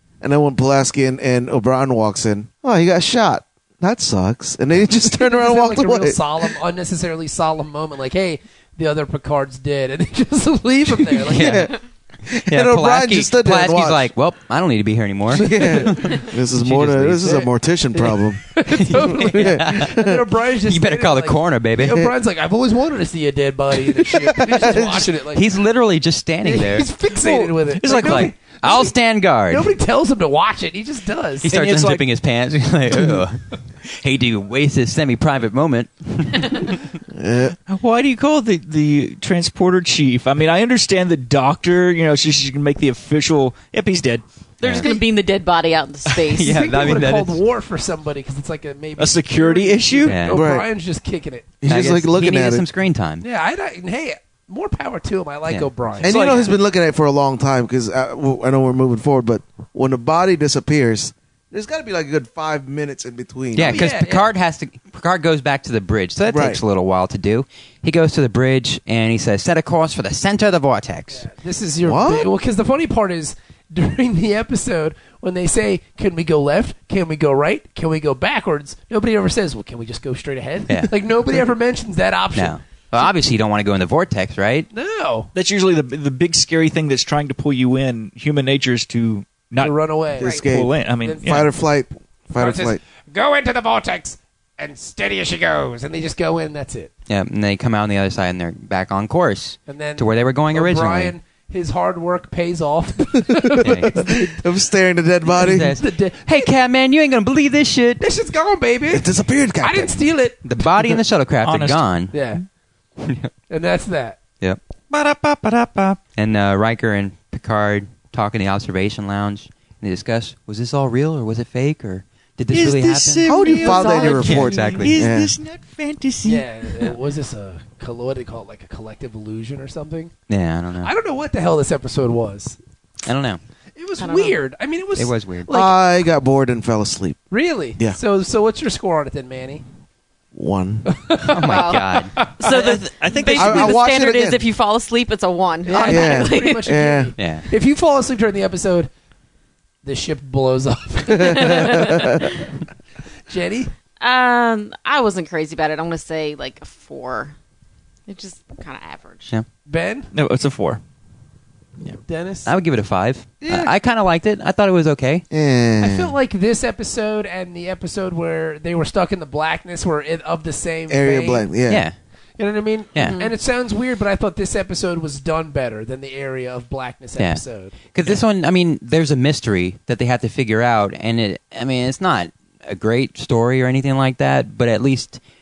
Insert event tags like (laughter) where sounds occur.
And then when Pulaski and, and O'Brien walks in, oh, he got shot. That sucks. And they just turn around and It's walked like a away. (laughs) real solemn, unnecessarily solemn moment. Like, hey, the other Picard's dead, and (laughs) they just leave him there. (laughs) Like, Yeah. And O'Brien just stood there and watched. Pulaski's like, well, I don't need to be here anymore. Yeah. This is You more. just than- leave. This is a mortician problem. totally. And then O'Brien's just you better standing call the there, like, (laughs) coroner, baby. O'Brien's like, I've always wanted to see a dead body in a ship. And he's just watching it. Like, (laughs) He's literally just standing there. (laughs) he's fixated with it. (laughs) He's like, nobody, like, I'll stand guard. nobody tells him to watch it. He just does. he starts it's unzipping like- his pants. (laughs) He's like, Ugh. hate to waste this semi-private moment. Uh, Why do you call the the transporter chief? I mean, I understand the doctor. You know, she, she can make the official. Yep, he's dead. They're just going to beam the dead body out into space. Yeah. I think I they mean, would that have called is- war for somebody because it's like a maybe A security issue. Yeah. O'Brien's Right. just kicking it. He's I just guess like he looking needed at some it. screen time. Yeah, I don't, and hey, more power to him. I like Yeah. O'Brien. And you like- know he's been looking at it for a long time because I, w- I know we're moving forward, but when the body disappears, there's got to be like a good five minutes in between. Yeah, because yeah, Picard has to. Picard goes back to the bridge, so that Oh, Right. takes a little while to do. He goes to the bridge and he says, "Set a course for the center of the vortex." (laughs) This is your What? big- well, because the funny part is (laughs) during the episode when they say, "Can we go left? Can we go right? Can we go backwards?" Nobody ever says, "Well, can we just go straight ahead?" Yeah. (laughs) like nobody ever mentions that option. No, well, obviously you don't want to go in the vortex, right? No, That's usually the the big scary thing that's trying to pull you in. Human nature is to not to run away. This Right. game. pull in. I mean, Then yeah. Fight or flight. Fight or Picard says, flight. Go into the vortex and steady as she goes, and they just go in. That's it. Yeah, and they come out on the other side and they're back on course And then to where they were going originally. O'Brien, his hard work pays off. (laughs) Yeah. I'm staring at the dead body. He says, hey, Catman, you ain't gonna believe this shit. this shit's gone, (laughs) baby. It disappeared, I Captain. didn't steal it. The body and the shuttlecraft are Honest. gone. Yeah, (laughs) and that's that. Yep. Ba-da-ba-ba-da-ba. And uh, Riker and Picard talk in the observation lounge and they discuss: was this all real or was it fake or did this really happen? How would you file that in your Yeah, report? exactly. Is Yeah. this not fantasy? Yeah, uh, was this a col- what do they call it, like a collective illusion or something? yeah, I don't know. I don't know what the hell this episode was. I don't know. It was I don't know. weird. I mean, it was It was weird. like I got bored and fell asleep. really. Uh, Yeah. So so what's your score on it then, Manny? (laughs) One. Oh my Wow. god. So the, I think they basically I- I the watched it standard is again. if you fall asleep, it's a one. (laughs) Yeah. Yeah. automatically. Pretty much a Yeah. gimme. Yeah. If you fall asleep during the episode, the ship blows up. (laughs) Jenny, Um, I wasn't crazy about it. I'm going to say like a four. It's just kind of average. Yeah. Ben, No, it's a four. Dennis. I would give it a five. I, I kind of liked it. I thought it was okay. Yeah. I feel like this episode and the episode where they were stuck in the blackness were in, of the same area vein. blank. Yeah. Yeah. You know what I mean? Yeah. Mhm. And it sounds weird, but I thought this episode was done better than the area of blackness Yeah. episode. Because this one, I mean, there's a mystery that they have to figure out, and it, I mean, it's not a great story or anything like that, but at least